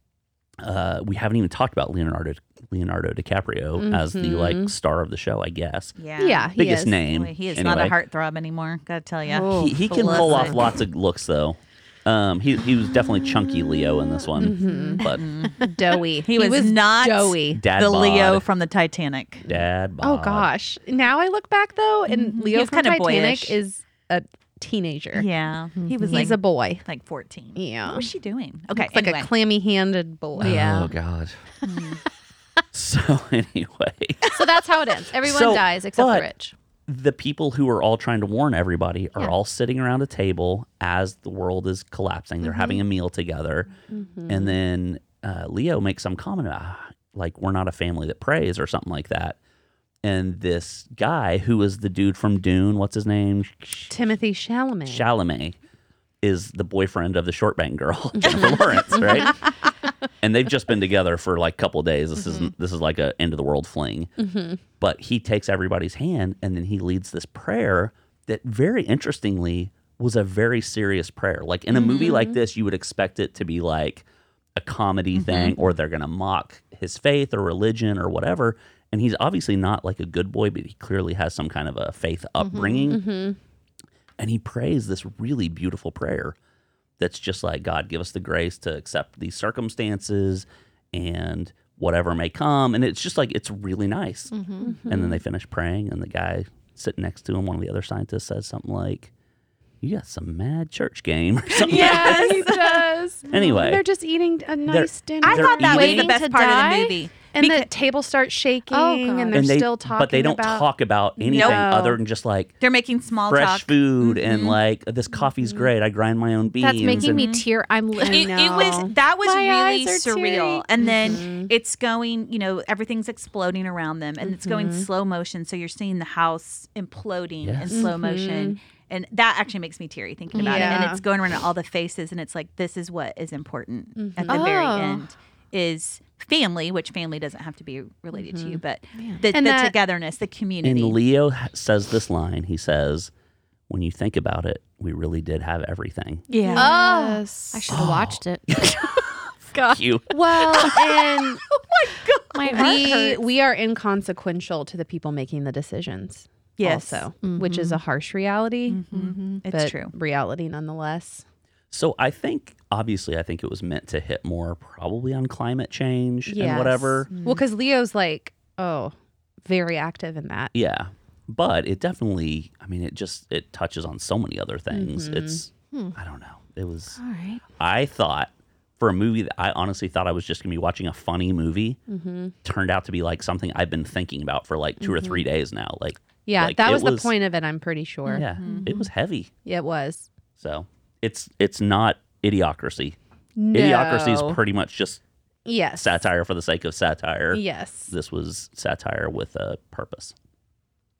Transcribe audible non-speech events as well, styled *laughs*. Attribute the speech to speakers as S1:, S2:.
S1: uh, we haven't even talked about Leonardo Leonardo DiCaprio as
S2: Mm-hmm.
S1: the like star of the show, I guess.
S3: Yeah,
S2: Yeah. he
S1: Biggest
S2: is.
S1: name.
S3: Boy, he is not
S1: anyway.
S3: a heartthrob anymore. Gotta tell you,
S2: Oh.
S1: He, he can pull off
S3: Listen.
S1: lots of looks though. Um, he he was definitely chunky Leo in this one,
S2: Mm-hmm.
S1: but
S2: *laughs*
S3: Mm-hmm.
S2: Doughy.
S3: He was not-
S2: doughy.
S1: dad
S3: the
S1: bod,
S3: Leo from the Titanic.
S1: dad
S2: Oh
S1: bod.
S2: gosh. Now I look back though, and Leo
S3: He's
S2: from
S3: kinda
S2: Titanic
S3: boyish.
S2: is a teenager.
S3: Yeah, he was like
S2: He's a boy.
S3: like fourteen.
S2: Yeah.
S3: what was she doing? Okay,
S2: It's like
S3: anyway.
S2: a clammy-handed boy.
S1: Oh god. *laughs* so anyway.
S4: So that's how it ends. Everyone
S1: Oh. So,
S4: dies except
S1: but-
S4: the rich.
S1: the people who are all trying to warn everybody are all sitting around a table as the world is collapsing. They're having a meal together, and then uh, Leo makes some comment about "Ah, like we're not a family that prays or something like that. And this guy who is the dude from Dune, what's his name? Sh-
S2: Timothy Chalamet.
S1: Chalamet is the boyfriend of the short bang girl, *laughs* Jennifer Lawrence, right? and they've just been together for like a couple days. This isn't this is like a end of the world fling. But he takes everybody's hand and then he leads this prayer that very interestingly was a very serious prayer. Like in a movie like this, you would expect it to be like a comedy thing or they're going to mock his faith or religion or whatever. And he's obviously not like a good boy, but he clearly has some kind of a faith upbringing and he prays this really beautiful prayer that's just like god give us the grace to accept these circumstances and whatever may come and it's just like it's really nice and then they finish praying and the guy sitting next to him one of the other scientists says something like you got some mad church game or
S3: *laughs*
S1: something
S2: Yes, he does.
S1: Anyway.
S2: They're just eating a nice dinner.
S3: I
S1: They're
S3: thought that was
S1: eating-
S3: the best
S4: Waiting to
S3: part of
S4: die?
S3: the movie.
S2: and the
S3: Beca-
S2: table starts shaking,
S4: God.
S2: and they're
S1: and they,
S2: still talking.
S1: but they don't
S2: about,
S1: talk about anything
S3: Nope.
S1: other than just like
S3: They're making small
S1: fresh
S3: talk.
S1: food and like this coffee's great. I grind my own beans.
S4: That's making
S1: and-
S4: me tear. I'm li-
S3: It, it was
S2: know.
S3: that was
S4: My
S3: really
S4: eyes are
S3: surreal,
S4: teary. Mm-hmm.
S3: and then it's going. You know, everything's exploding around them, and it's going
S4: Mm-hmm.
S3: slow motion. So you're seeing the house imploding in
S1: Yes.
S3: slow
S4: Mm-hmm.
S3: motion, and that actually makes me teary thinking about it. And
S2: Yeah.
S3: it's going around all the faces, and it's like this is what is important at the very
S4: Oh.
S3: end is family, which family doesn't have to be related to you, but the, the
S4: Mm-hmm. And that-
S3: togetherness, the community.
S1: And Leo h- says this line. He says, "When you think about it, we really did have everything."
S3: yeah.
S4: Yes. I should have
S1: *gasps*
S4: watched it.
S2: *laughs*
S4: God.
S1: You
S2: Well, and
S4: My
S2: we we are inconsequential to the people making the decisions.
S3: Yes.
S2: also, which is a harsh reality.
S3: Mm-hmm.
S4: Oh.
S3: It's
S2: but
S3: true.
S2: Reality, nonetheless.
S1: So I think obviously I think it was meant to hit more probably on climate change
S2: Yes. Mm-hmm.
S1: and whatever.
S2: Well, because Leo's like, oh, very active in that.
S1: Yeah. But it definitely I mean it just it touches on so many other things.
S2: Mm-hmm.
S1: It's
S2: Hmm.
S1: I don't know. It was
S4: All right.
S1: I thought for a movie that I honestly thought I was just going to be watching a funny movie
S2: Mm-hmm.
S1: turned out to be like something I've been thinking about for like 2 or 3 days now. Like
S2: Yeah,
S1: like,
S2: that
S1: it
S2: was the point of it. I'm pretty Mm-hmm. sure. Mm-hmm.
S1: Yeah. It was heavy.
S2: It was.
S1: So it's it's not idiocracy.
S2: No.
S1: Idiocracy is pretty much just
S2: yes.
S1: satire for the sake of satire.
S2: Yes.
S1: this was satire with a purpose.